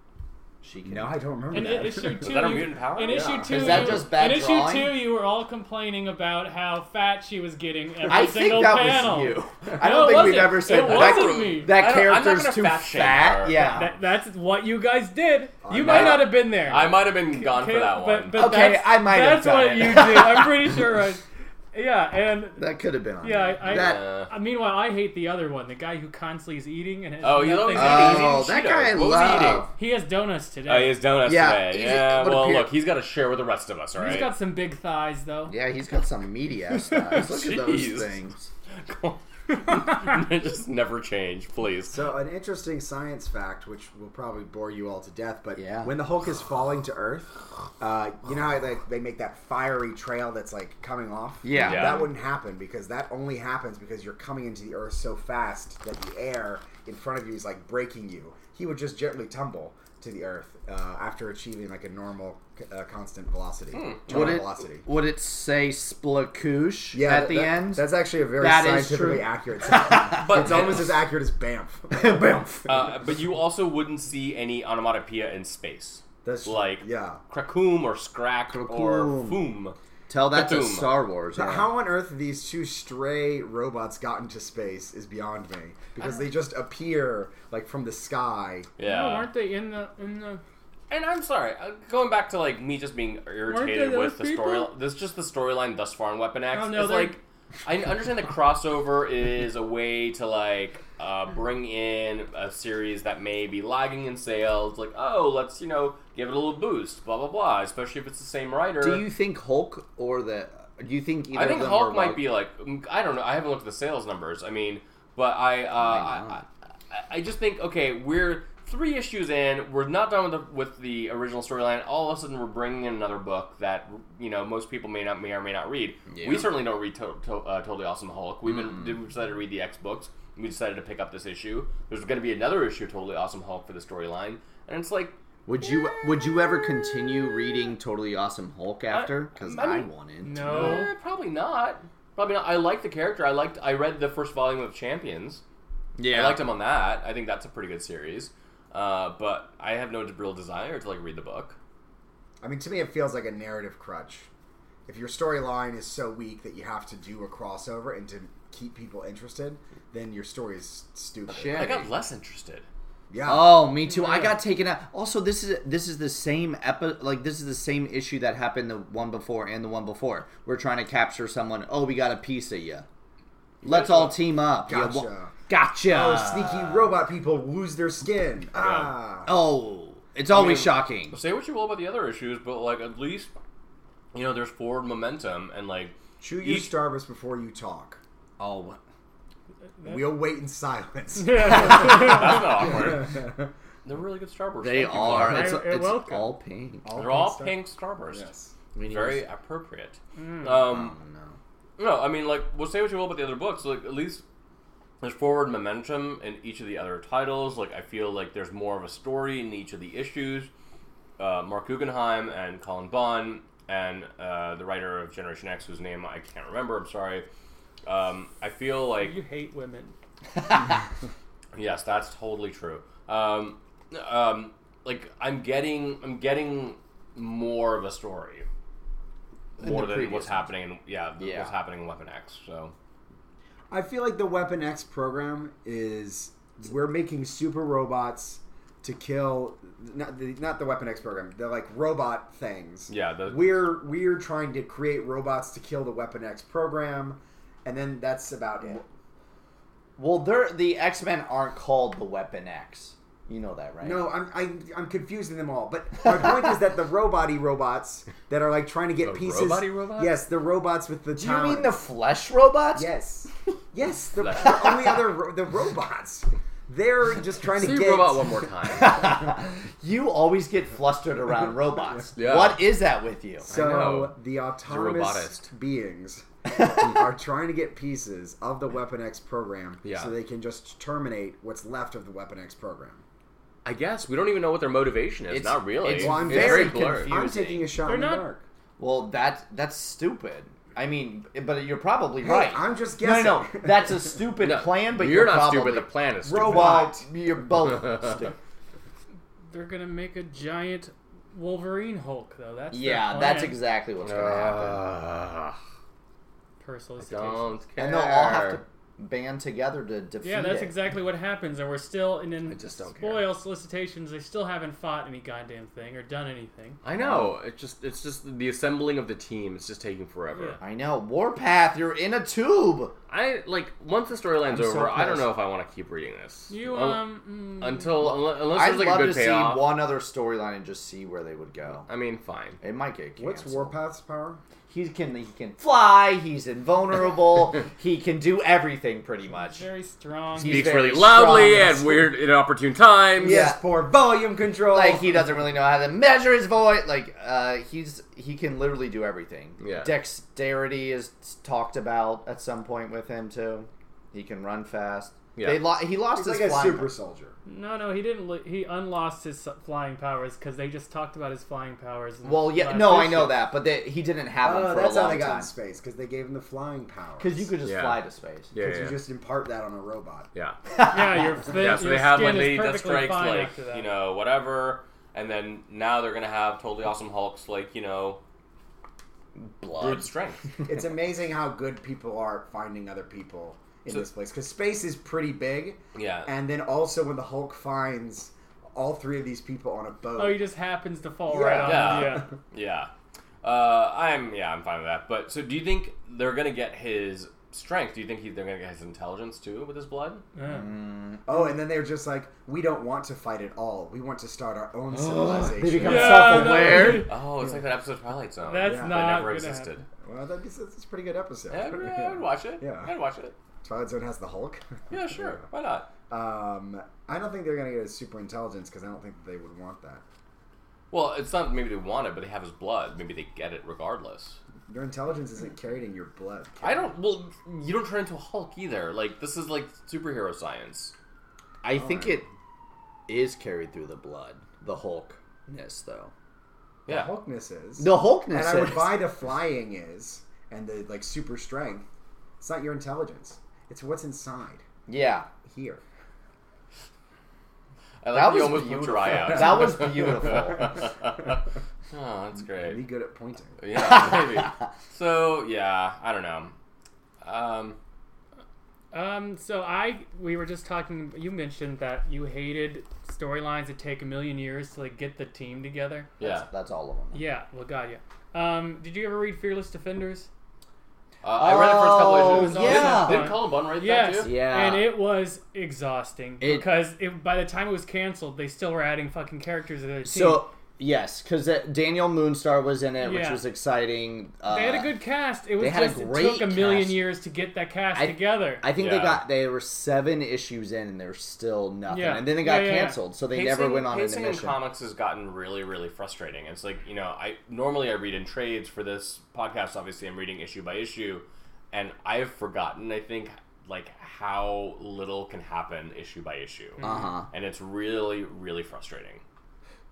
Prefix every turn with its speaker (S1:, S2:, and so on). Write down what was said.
S1: She can.
S2: no, I don't remember
S3: And
S2: that.
S3: in issue two,
S4: that a
S3: you-
S4: mutant power?
S3: In
S4: Yeah.
S3: issue two,
S1: Oh, Is that
S3: you-
S1: just
S5: bad
S3: in issue
S5: drawing?
S3: two, you were all complaining about how fat she was getting every
S1: I
S3: single
S1: think that
S3: panel.
S1: was you.
S3: No,
S1: I don't
S3: it
S1: think we've
S3: wasn't.
S1: ever said
S3: It
S1: that.
S3: wasn't me.
S1: that
S4: I don't- I'm not
S1: character's
S4: gonna
S1: too
S4: fat
S1: fat.
S4: shame her.
S1: Yeah.
S3: That, that's what you guys did.
S2: I
S3: you
S2: might-
S3: might not have been there.
S4: I might have been gone
S3: Okay,
S4: for that
S3: but-
S4: one.
S3: But,
S1: Okay,
S3: that's,
S1: I might have
S3: That's
S1: done
S3: what
S1: it.
S3: you did. I'm pretty sure. I, yeah, and
S1: that could have been on
S3: yeah,
S1: there.
S3: I, I,
S1: That-
S4: Uh,
S3: I- Meanwhile, I hate the other one, the guy who constantly is eating and has
S4: oh, you love
S3: nothing.
S4: he's
S1: Oh,
S4: eating- he's eating
S1: that guy I
S4: Cheetos. What was he eating?
S1: love.
S3: he has donuts today.
S4: Oh, he has donuts
S1: Yeah,
S4: today.
S1: he's-
S4: Yeah.
S1: what a
S4: Well,
S1: peri-
S4: look, he's got to share with the rest of us, all
S3: He's
S4: right?
S3: got some big thighs though.
S1: yeah, he's got some meaty ass thighs. Look at
S4: Jeez.
S1: those things.
S4: Just never change, please.
S2: So, an interesting science fact, which will probably bore you all to death, but
S1: Yeah.
S2: when the Hulk is falling to Earth, uh, you know how they, they make that fiery trail that's like coming off?
S1: Yeah.
S4: Yeah.
S2: That wouldn't happen because that only happens because you're coming into the Earth so fast that the air in front of you is like breaking you. He would just gently tumble to the Earth uh, after achieving like a normal, uh, constant velocity.
S4: Hmm.
S1: Would
S2: terminal
S1: it,
S2: velocity.
S1: would it say splakoosh
S2: Yeah,
S1: at
S2: that-
S1: the
S2: that-
S1: end?
S2: That's actually a very
S1: That is
S2: scientifically
S1: true.
S2: accurate. sound.
S4: But-
S2: it's almost as accurate as Banff. Banff.
S4: Uh, but you also wouldn't see any onomatopoeia in space.
S2: That's
S4: like
S2: yeah.
S4: Krakoom or Scrack or
S2: Krakoom.
S4: Foom.
S1: Tell that to
S4: Batum.
S1: Star Wars.
S2: Now,
S1: yeah.
S2: How on earth these two stray robots got into space is beyond me
S1: Uh,
S2: because they just appear like from the sky.
S4: Yeah.
S3: No, weren't Oh, they in the in the?
S4: And I'm sorry, uh, going back to like me just being irritated
S3: there
S4: with the
S3: those
S4: story.
S3: people?
S4: This just the storyline thus far in Weapon X.
S3: Oh, no,
S4: it's
S3: they're-
S4: like I understand the crossover is a way to like uh, bring in a series that may be lagging in sales. Like, oh, let's you know give it a little boost, blah blah blah. Especially if it's the same writer.
S1: Do you think Hulk or the? Do you think either
S4: I think
S1: of them were
S4: Hulk might
S1: like-
S4: be like mm, I don't know. I haven't looked at the sales numbers. I mean, but I uh, I, I I just think okay, we're three issues in. We're not done with the, with the original storyline. All of a sudden, we're bringing in another book that you know most people may not may or may not read.
S1: Yeah.
S4: We certainly don't read to, to, uh, Totally Awesome Hulk. We've been we decided to read the X books. We decided to pick up this issue. There's going to be another issue, of Totally Awesome Hulk, for the storyline, and it's like
S1: Would you Would you ever continue reading Totally Awesome Hulk after? Because
S4: I
S1: I,
S4: mean-
S1: wanted.
S3: No.
S4: Eh, probably not. Probably not. I like the character. I liked. I read the first volume of Champions.
S1: Yeah.
S4: I liked him on that. I think that's a pretty good series. Uh, but I have no real desire to like read the book.
S2: I mean, to me, it feels like a narrative crutch. If your storyline is so weak that you have to do a crossover and to keep people interested, then your story is stupid.
S1: Shit.
S4: I got less interested.
S2: Yeah.
S1: Oh, me too. I got taken out. Also, this is this is the same epi- like this is the same issue that happened the one before and the one before. We're trying to capture someone. Oh, we got a piece of you. Let's all team up. You
S2: Gotcha.
S1: wa- gotcha.
S2: Oh, sneaky robot people lose their skin. Ah.
S1: Oh, it's always
S4: mean-
S1: shocking.
S4: Say what you will about the other issues, but like at least you know there's forward momentum and like
S2: Chew your
S4: Each-
S2: starburst before you talk.
S1: Oh,
S2: We'll wait in
S4: that's
S2: silence.
S4: not awkward. They're really good Starburst.
S1: they
S4: Thank you,
S1: are.
S4: Clark.
S1: It's,
S3: You're
S1: it's
S3: welcome.
S1: all pink.
S4: They're all
S2: Star-
S4: pink Starburst.
S2: Yes.
S1: We need
S4: Very
S1: to-
S4: appropriate.
S1: Oh,
S4: Um,
S1: no.
S4: No, I mean, like, we'll say what you will about the other books. Like, at least there's forward momentum in each of the other titles. Like, I feel like there's more of a story in each of the issues. Uh, Mark Guggenheim and Colin Bunn and uh, the writer of Generation X, whose name I can't remember. I'm sorry. Um, I feel like
S3: You hate women.
S4: Yes, that's totally true. Um, um, like I'm getting, I'm getting more of a story, more than
S1: previous
S4: what's
S1: ones.
S4: happening. In, yeah, th-
S1: Yeah.
S4: what's happening in Weapon X. So
S2: I feel like the Weapon X program is we're making super robots to kill not the, not the Weapon X program. They're like robot things.
S4: Yeah, the-
S2: we're we're trying to create robots to kill the Weapon X program, and then that's about it.
S1: Well, they're the X Men aren't called the Weapon X. You know that, right?
S2: No, I'm I'm, I'm confusing them all. But my point is that the robot-y robots that are like trying to get
S4: The
S2: pieces.
S4: robot-y robots?
S2: Yes, the robots with the.
S1: Do you mean
S2: talent.
S1: the flesh robots?
S2: Yes. Yes, the,
S4: Flash.
S2: the only other ro- the robots. They're just trying to get
S4: more time.
S1: you always get flustered around robots.
S4: Yeah.
S1: What is that with you?
S4: know.
S2: So the autonomous
S4: robotist.
S2: beings are trying to get pieces of the Weapon X program
S4: Yeah.
S2: so they can just terminate what's left of the Weapon X program.
S4: I guess we don't even know what their motivation is.
S1: It's-
S4: not really.
S1: it's
S2: Well, I'm
S4: It's
S2: very
S4: blurry.
S2: confused. I'm taking a shot
S3: They're
S2: in the
S3: not-
S2: dark.
S1: Well, that that's stupid. I mean, but you're probably
S2: Hey,
S1: right.
S2: I'm just
S1: No,
S2: guessing.
S1: no, no, that's a stupid
S4: No,
S1: plan. But
S4: you're,
S1: you're,
S4: not
S1: probably
S4: stupid. The plan is stupid.
S1: robot. You're both stupid.
S3: They're gonna make a giant Wolverine Hulk though. That's their
S1: Yeah, that's
S3: plan.
S1: exactly what's gonna happen.
S4: Uh,
S3: per solicitation.
S4: don't care.
S1: And they'll all have to band together to defeat
S3: Yeah, that's
S1: it.
S3: exactly what happens, and we're still and then
S4: I just don't care.
S3: spoil solicitations. They still haven't fought any goddamn thing or done anything.
S4: I know. It just it's just the assembling of the team is just taking forever.
S1: I know. Warpath, you're in a tube.
S4: I like once the storyline's
S1: I'm so
S4: over, I don't
S1: pissed.
S4: know if I want to keep reading this.
S3: You
S1: Oh,
S4: Un-
S3: um,
S1: uh,
S3: mm,
S4: until unle- unless
S1: I'd
S4: there's like
S1: love
S4: a good
S1: to
S4: payoff.
S1: see one other storyline and just see where they would go.
S4: I mean, fine.
S1: It might get canceled.
S2: What's Warpath's power?
S1: He can he can fly. He's invulnerable. he can do everything pretty much.
S3: very strong.
S1: He's
S4: Speaks
S1: very
S4: really loudly
S1: strong and
S4: at weird, inopportune times.
S1: Yeah.
S2: for volume control.
S1: Like
S4: Oh.
S1: he doesn't really know how to measure his voice. Like uh, he's he can literally do everything.
S4: Yeah.
S1: Dexterity is talked about at some point with him too. He can run fast.
S4: Yeah.
S1: They lo- he lost
S2: He's
S1: his
S2: like a
S1: flying-
S2: super soldier.
S3: No, no, he didn't. Li- he unlost his flying powers because they just talked about his flying powers. in
S1: Well,
S3: the
S1: yeah,
S3: last
S1: no, I
S3: issue.
S1: know that, but they, he didn't have them
S2: Oh,
S1: for
S2: that's
S1: a
S2: how they
S1: long
S2: got in
S1: time.
S2: space because they gave him the flying powers.
S1: Because you could just
S4: Yeah.
S1: fly to space.
S4: Yeah,
S2: Because
S4: yeah,
S2: you just impart that on a robot.
S4: yeah.
S3: Yeah, your, thin,
S4: yeah, so
S3: your
S4: they have
S3: skin
S4: like
S3: is
S4: Lady Death
S3: perfectly
S4: Strikes,
S3: fine
S4: like
S3: after that.
S4: you know whatever, and then now they're gonna have totally awesome Hulks, like you know brute strength.
S2: it's amazing how good people are at finding other people in
S4: So-
S2: this place because space is pretty big.
S4: Yeah.
S2: And then also when the Hulk finds all three of these people on a boat,
S3: Oh, he just happens to fall
S2: Yeah.
S3: right on.
S4: Yeah.
S3: Yeah. yeah.
S4: Yeah, uh, I'm yeah, I'm fine with that. But so, do you think they're gonna get his strength? Do you think he, they're gonna get his intelligence too with his blood?
S3: Yeah.
S1: Mm-hmm.
S2: oh, and then they're just like, we don't want to fight at all. We want to start our own civilization.
S1: They become
S3: Yeah,
S1: self-aware.
S3: that-
S4: Oh, it's like that episode of Twilight Zone.
S3: That's
S2: Yeah.
S4: that
S3: not
S4: never
S3: gonna
S4: existed.
S2: Well, that'd be, that's a pretty good episode.
S4: Yeah, I'd, I'd watch it.
S2: Yeah.
S4: I'd watch it.
S2: Twilight Zone has the Hulk.
S4: Yeah, sure. Why not?
S2: Um, I don't think they're gonna get his super intelligence because I don't think that they would want that.
S4: Well, it's not maybe they want it, but they have his blood. Maybe they get it regardless.
S2: Your intelligence isn't carried in your blood.
S4: I don't. Well, you don't turn into a Hulk either. Like this is like superhero science.
S1: I think it is carried through the blood, the Hulkness, though.
S4: Yeah.
S2: Hulkness is
S1: The Hulkness.
S2: and I would
S1: is-
S2: buy the flying is and the like super strength. It's not your intelligence. It's what's inside
S1: Yeah,
S2: here.
S4: I like
S1: that
S4: that
S1: was
S4: you almost
S1: beautiful.
S4: pooped your eye out.
S1: That was beautiful.
S4: oh, that's
S2: Be
S4: great.
S2: good at pointing.
S4: Yeah, maybe. So yeah, I don't know. Um,
S3: Um, so I we were just talking. You mentioned that you hated storylines that take a million years to like get the team together.
S4: yeah.
S1: That's all of them.
S3: Yeah, well, God, yeah. Um, did you ever read Fearless Defenders?
S4: Uh, I read the first couple issues.
S1: Oh,
S3: It was
S1: yeah.
S3: awesome.
S4: Didn't Colin Bunn write that
S3: Yes,
S4: too?
S1: Yeah.
S3: and it was exhausting
S1: It-
S3: because it, by the time it was canceled, they still were adding fucking characters to their team.
S1: So yes, because Daniel Moonstar was in it, which
S3: Yeah.
S1: was exciting. Uh,
S3: they had a good cast. It was
S1: they had a
S3: just
S1: great
S3: it took a million
S1: cast.
S3: years to get that cast
S1: I-
S3: together.
S1: I think
S4: Yeah.
S1: they got they were seven issues in, and there's still nothing.
S3: Yeah.
S1: And then it got
S3: Yeah, yeah, yeah.
S1: canceled, so they never went on an
S4: pacing in
S1: mission.
S4: comics has gotten really, really frustrating. It's like you know, I normally I read in trades for this podcast. Obviously, I'm reading issue by issue, and I've forgotten. I think like how little can happen issue by issue,
S1: Uh-huh.
S4: and it's really, really frustrating.